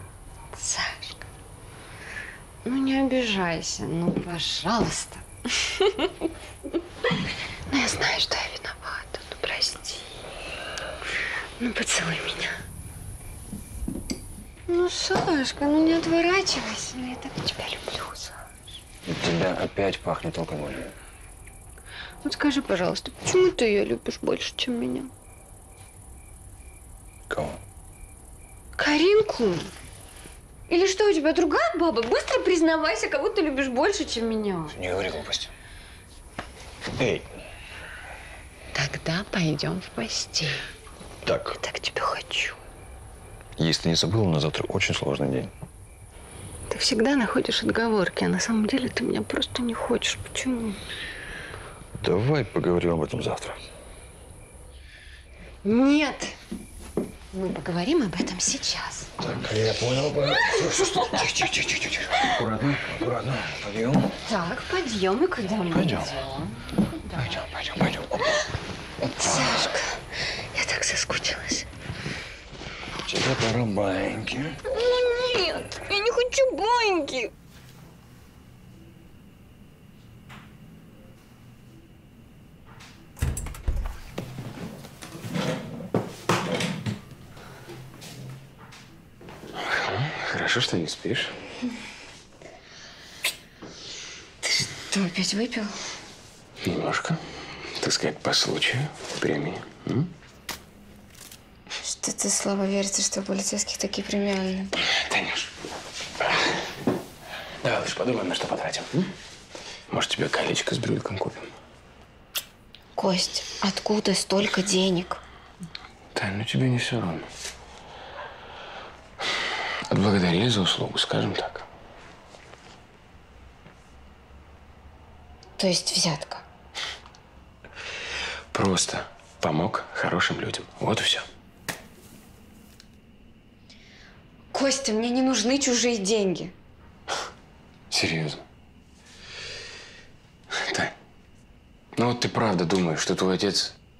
Сашка, ну не обижайся, ну, пожалуйста. Ну, я знаю, что я виновата, ну, прости. Ну, поцелуй меня. Ну, Сашка, ну не отворачивайся, ну я так тебя люблю, Саш. От тебя опять пахнет алкоголем. Вот скажи, пожалуйста, почему ты ее любишь больше, чем меня? Кого? Каринку? Или что, у тебя другая баба? Быстро признавайся, кого ты любишь больше, чем меня. Не говори глупости. Эй, Тогда пойдем в постель. так, Я так тебя хочу. Если ты не забыл, у нас завтра очень сложный день. Ты всегда находишь отговорки, а на самом деле ты меня просто не хочешь. Почему? Давай поговорим об этом завтра. Нет. Мы поговорим об этом сейчас. Так, я понял. Тихо, тихо, тихо, тихо, тихо. Аккуратно, аккуратно. Подъем. Так, подъем и куда мы Пойдем. идем? Пойдем, пойдем, пойдем. Сашка, я так соскучилась. Тебе пора баньки. Ну нет, я не хочу баньки. Хорошо, что не спишь. Ты опять выпил? Немножко. Так сказать, по случаю времени. М? Что Что ты слабо верится, что у полицейских такие премиальные. Танюш, давай лучше подумаем, на что потратим. м? Может, тебе колечко с брюльком купим? Кость, откуда столько денег? Тань, ну тебе не все равно. Отблагодарили за услугу, скажем так. То есть взятка. Просто помог хорошим людям. Вот и все. Костя, мне не нужны чужие деньги. Серьезно. Тань, ну вот ты правда думаешь, что твой отец